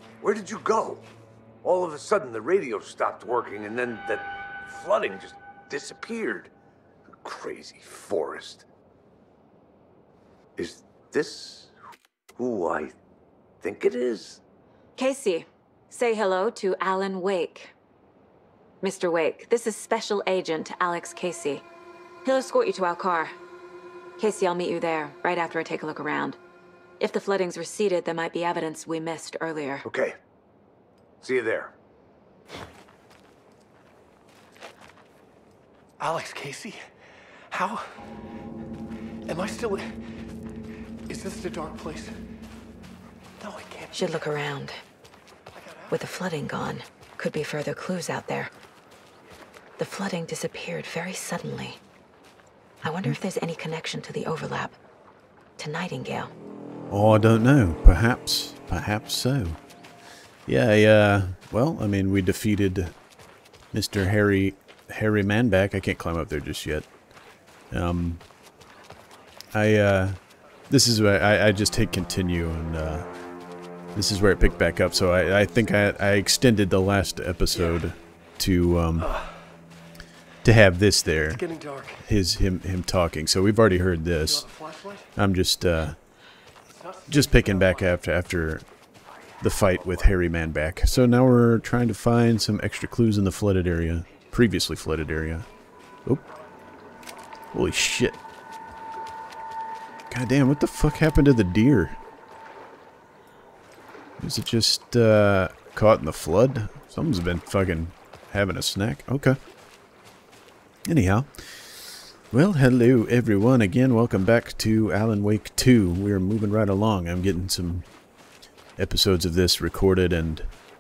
where did you go? All of a sudden, the radio stopped working, and then that flooding just disappeared. Crazy forest. Is this who I think it is? Casey, say hello to Alan Wake. Mr. Wake, this is Special Agent Alex Casey. He'll escort you to our car. Casey, I'll meet you there, right after I take a look around. If the flooding's receded, there might be evidence we missed earlier. Okay. See you there. Alex Casey? How? Am I still... Is this the dark place? No, I can't. Should look around. With the flooding gone, could be further clues out there. The flooding disappeared very suddenly. I wonder if there's any connection to the overlap. To Nightingale. Oh, I don't know. Perhaps. Perhaps so. Yeah, yeah. Well, I mean, we defeated Mr. Harry Harry Manback. I can't climb up there just yet. Um, I, uh, this is where I, I just hit continue, and, uh, this is where it picked back up. So I, I think I, I extended the last episode to, um, to have this there. It's getting dark. His, him, him talking. So we've already heard this. You want a flashlight? I'm just, uh, just picking back after after the fight with Harry Man back. So now we're trying to find some extra clues in the flooded area, previously flooded area. Oh, holy shit! God damn, what the fuck happened to the deer? Is it just uh, caught in the flood? Someone's been fucking having a snack. Okay. Anyhow. Well, hello everyone again. Welcome back to Alan Wake 2. We're moving right along. I'm getting some episodes of this recorded and